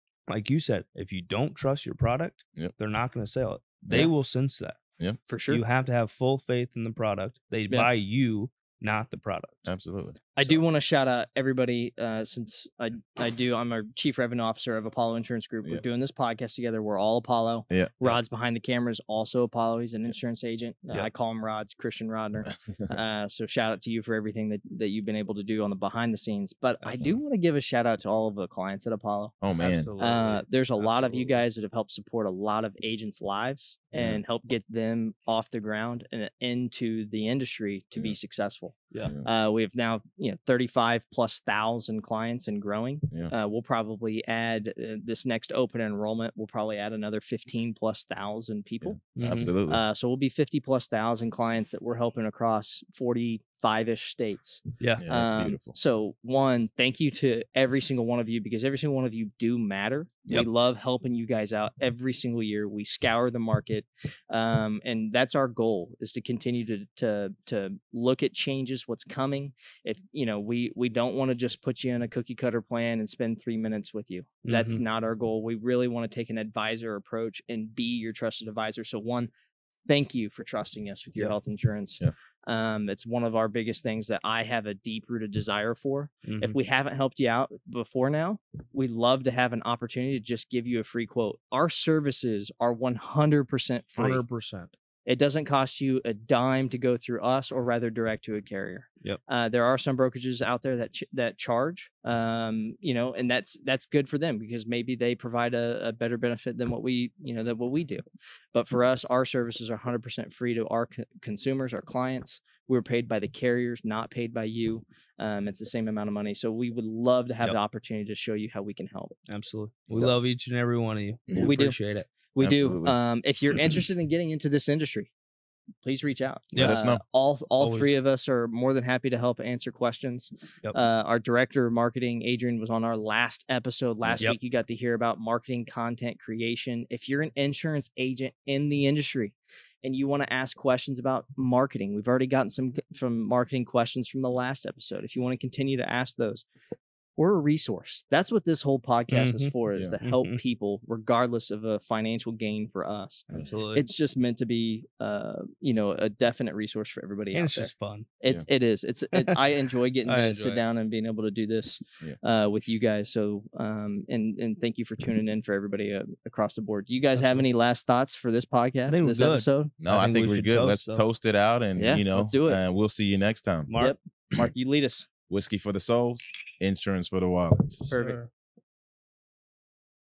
Like you said, if you don't trust your product, Yep. they're not going to sell it. They Yeah. will sense that. for sure You have to have full faith in the product. They Yeah. buy you, not the product. Absolutely. I So- do want to shout out everybody uh, since I I do I'm a chief revenue officer of Apollo Insurance Group. We're Yeah. doing this podcast together. We're all Apollo. Yeah. Rod's behind the cameras, also Apollo. He's an insurance agent. Uh, Yeah. I call him Rod's Christian Rodner. uh, so shout out to you for everything that, that you've been able to do on the behind the scenes. But I do want to give a shout out to all of the clients at Apollo. Oh man. Uh, there's a lot of you Absolutely. guys that have helped support a lot of agents' lives Yeah. and help get them off the ground and into the industry to Yeah. be successful. Yeah. Uh, we have now you know 35 plus thousand clients and growing. Yeah. Uh, we'll probably add uh, this next open enrollment. We'll probably add another 15 plus thousand people. Mhm. Absolutely. Uh, so we'll be 50 plus thousand clients that we're helping across 45 ish states. Yeah. yeah, that's Um, beautiful. So one, thank you to every single one of you because every single one of you do matter. Yep. We love helping you guys out every single year. We scour the market, um, and that's our goal is to continue to to to look at changes, what's coming. If you know, we we don't want to just put you in a cookie cutter plan and spend three minutes with you. That's Mhm. not our goal. We really want to take an advisor approach and be your trusted advisor. So one, thank you for trusting us with your Yeah. health insurance. Yeah. Um, it's one of our biggest things that I have a deep rooted desire for. If Mhm. we haven't helped you out before now, we'd love to have an opportunity to just give you a free quote. Our services are 100% free. 100%. It doesn't cost you a dime to go through us, or rather direct to a carrier. Yep. Uh, there are some brokerages out there that ch- that charge, um, you know, and that's that's good for them because maybe they provide a, a better benefit than what we, you know, than what we do. But Mm. for us, our services are 100% free to our co- consumers, our clients. We're paid by the carriers, not paid by you. Um, it's the same amount of money, so we would love to have Yep. the opportunity to show you how we can help. Absolutely. We Yeah. love each and every one of you. Yeah. We do. appreciate it. We Absolutely. do. Um, if you're interested in getting into this industry, please reach out. Uh, Yeah. Let us know. All all Always. three of us are more than happy to help answer questions. Yep. Uh, our director of marketing, Adrian, was on our last episode last Yep. week. You got to hear about marketing content creation. If you're an insurance agent in the industry and you want to ask questions about marketing, we've already gotten some c- from marketing questions from the last episode. If you want to continue to ask those, we're a resource. That's what this whole podcast is Mhm. for, is Yeah. to help Mhm. people, regardless of a financial gain for us. Absolutely. It's just meant to be, uh, you know, a definite resource for everybody and out it's there. just fun. It's it is. It's it, I enjoy getting I to enjoy sit it. down and being able to do this uh, with you guys. So um and and thank you for tuning in for everybody uh, across the board. Do you guys have Absolutely. any last thoughts for this podcast? think we're This good. episode, No, I think, we are should good. toast, let's though. toast it out, and Yeah, you know, let's do it. And we'll see you next time. Mark. Yep. Mark, you lead us. Whiskey for the souls, insurance for the wallets. Perfect.